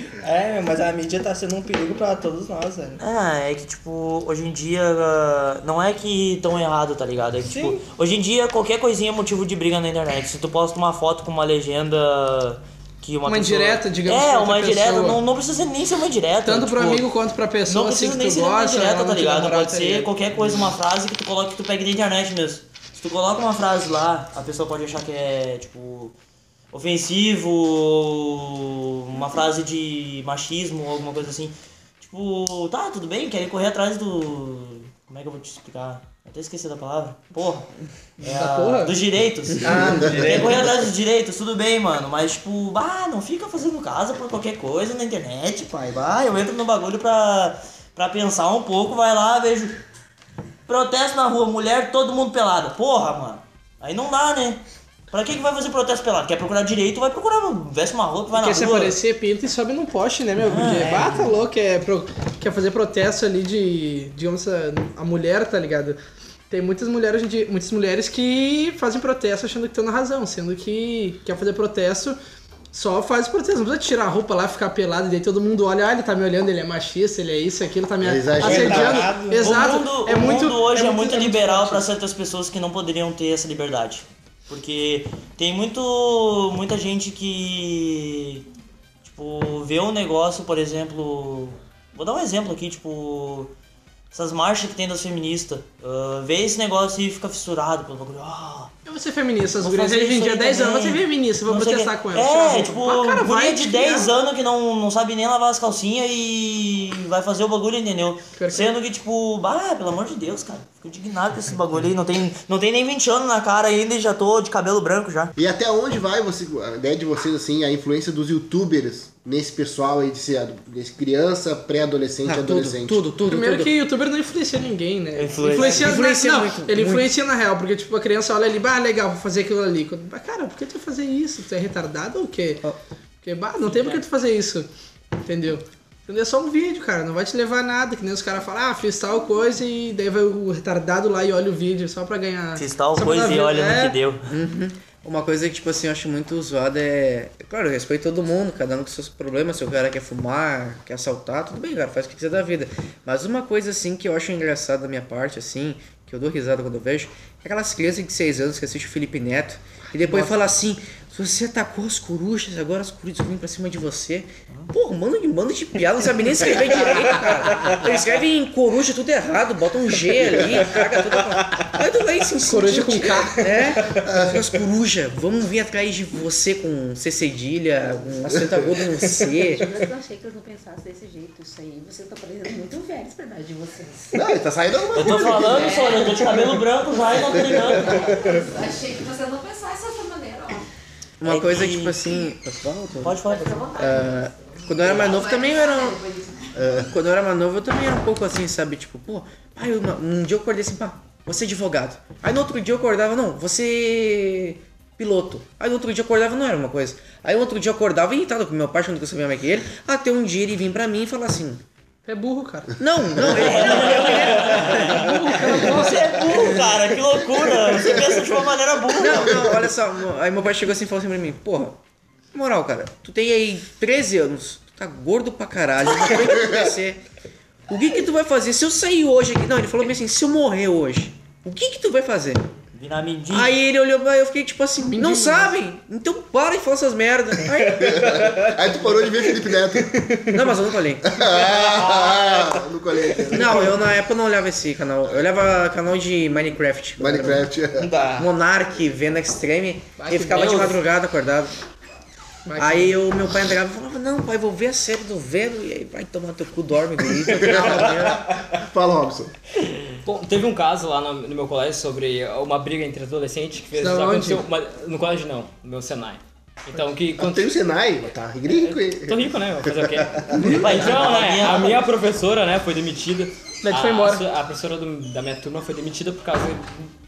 É, meu, mas a mídia tá sendo um perigo pra todos nós, velho. Ah, é que, tipo, hoje em dia ah, não é que tão errado, tá ligado? É que, tipo, hoje em dia qualquer coisinha é motivo de briga na internet. Se tu posta uma foto com uma legenda que uma Uma pessoa... indireta, digamos, É, pra outra uma indireta, pessoa. não, não precisa ser- nem ser uma indireta. Tanto pro tipo, amigo quanto pra Não pessoa, assim, precisa que nem tu ser uma gosta. indireta, ela tá não te dá ligado? moral, Pode tá ser ligado? qualquer coisa, uma frase que tu coloca que tu pega da internet mesmo. Se tu coloca uma frase lá, a pessoa pode achar que é, tipo, ofensivo, ou uma frase de machismo ou alguma coisa assim. Tipo, tá, tudo bem, querem correr atrás do. Como é que eu vou te explicar? Eu Até esqueci da palavra. Porra. É a- porra? Dos direitos. Quer correr atrás Ah, dos direitos, tudo bem, mano. Mas, tipo, ah, não fica fazendo casa por qualquer coisa na internet, pai. Vai, eu entro no bagulho pra, pra pensar um pouco, vai lá, vejo. Protesto na rua, mulher, todo mundo pelado. Porra, mano. Aí não dá, né? Pra que, que vai fazer protesto pelado? Quer procurar direito, vai procurar, mano. veste uma roupa, vai na Quer se rua. aparecer, pinta e sobe num poste, né, meu? Porque, bah, tá louco, é pro- quer fazer protesto ali de, digamos, a, a mulher, tá ligado? Tem muitas mulheres, hoje em dia- muitas mulheres que fazem protesto achando que estão na razão, sendo que quer fazer protesto, só faz protesto. Não precisa tirar a roupa lá, ficar pelado, e daí todo mundo olha, ah, ele tá me olhando, ele é machista, ele é isso, aquilo, tá me É exagero. assediando. Retardado. Exato. O mundo, é o muito, mundo hoje é muito, liberal pra forte. certas pessoas que não poderiam ter essa liberdade. Porque tem muito muita gente que tipo vê um negócio, por exemplo, vou dar um exemplo aqui, tipo essas marchas que tem das feministas, ah, vê esse negócio e fica fissurado pelo bagulho. Ah, Eu vou ser feminista, as Vou gurias fazer hoje em isso dia, aí 10 anos, vou também. ser feminista, vou não sei o protestar quê. com ela. tirar a É, roupa. tipo, Ah, cara, guria vai de te 10 criar. anos que não, não sabe nem lavar as calcinhas e vai fazer o bagulho, entendeu? Pior que- Sendo que, tipo, ah, pelo amor de Deus, cara. Fico indignado com esse bagulho aí. Não tem, não tem nem 20 anos na cara ainda e já tô de cabelo branco já. E até onde vai você, a ideia de vocês, assim, a influência dos youtubers nesse pessoal aí de ser ad- de criança, pré-adolescente, Ah, adolescente? tudo, tudo. Primeiro tudo. que youtuber não influencia ninguém, né? Influencia. na- Influencia não, muito, ele muito. influencia na real, porque tipo, a criança olha ali, bah, legal, vou fazer aquilo ali. Quando, bah, cara, por que tu vai fazer isso? Tu é retardado ou o quê? Oh. Porque, bah, não tem por que tu fazer isso. Entendeu? Entendeu? É só um vídeo, cara, não vai te levar a nada, que nem os caras falam, ah, fiz tal coisa e daí vai o retardado lá e olha o vídeo só pra ganhar. Fiz tal só pra dar coisa e view. olha É, no que deu. Uma coisa que, tipo assim, eu acho muito zoada é. é Claro, eu respeito todo mundo, cada um com seus problemas. Se o cara quer fumar, quer assaltar, tudo bem, cara, faz o que quiser da vida. Mas uma coisa, assim, que eu acho engraçada da minha parte, assim, que eu dou risada quando eu vejo, é aquelas crianças de 6 anos que assistem o Felipe Neto e depois fala assim: se você atacou as corujas, agora as corujas vêm pra cima de você. Porra, mano, que bando de piada, não sabe nem escrever direito, cara. Eles escrevem coruja tudo errado, bota um G ali, caga tudo. Mas tudo bem, sim, sim. Coruja com K. É, as corujas, vamos vir atrás de você com C cedilha, um acento agudo no C. Mas eu achei que eu não pensasse desse jeito. Isso aí, vocês estão parecendo muito velhos pra idade de vocês. Não, ele tá saindo alguma Eu tô coisa aqui. falando, só, eu tô de cabelo branco já e não tô ligando. Achei que você não pensasse dessa maneira, ó. Uma É coisa que- tipo assim. posso falar, doutor? Pode falar. Fica à vontade. Quando eu era mais novo também eu era. um- Depois disso. Quando eu era mais novo, eu também era um pouco assim, sabe? Tipo, pô, pai, eu- um dia eu acordei assim, pá, você advogado. Aí no outro dia eu acordava, não, você piloto. Aí no outro dia eu acordava, não era uma coisa. Aí no outro dia eu acordava irritado com meu pai, achando que eu sabia mais que ele. Até um dia ele vim pra mim e falar assim: É burro, cara. Não, não, ele, Você é burro, cara, que loucura. Você pensa de uma maneira burra. Não, não, olha só. mo- Aí meu pai chegou assim e falou assim pra mim: Porra, na moral, cara, tu tem aí 13 anos, tu tá gordo pra caralho, na frente do PC. O que que tu vai fazer se eu sair hoje aqui? Não, ele falou bem assim: se eu morrer hoje, o que que tu vai fazer? Dinamidinho. Aí ele olhou pra eu fiquei tipo assim, não sabem? Então para de falar essas merdas. Aí tu parou de ver Felipe Neto. não, mas eu não falei. Ah, não colhei. cara. Não, eu na época não olhava esse canal. Eu olhava canal de Minecraft. Minecraft. Não dá. Monark, Venda Extreme. Vai Ele que ficava de Deus. madrugada acordado. Vai que- Aí o meu pai entrava e falava, não, pai, vou ver a série do Vendo. E aí, vai tomar teu cu, dorme, guri. Fala, Robson. Bom, teve um caso lá no, no meu colégio sobre eh, uma briga entre adolescentes que fez. Isso na aconteceu- onde? mas- no colégio não, no meu Senai. Então, que Não quando tem o Senai, tá rico, Tô hein? rico, né? Vou fazer o quê? Então, né? A minha professora, né, foi demitida. Daí tu foi A- embora. A, su- a professora do- da minha turma foi demitida por causa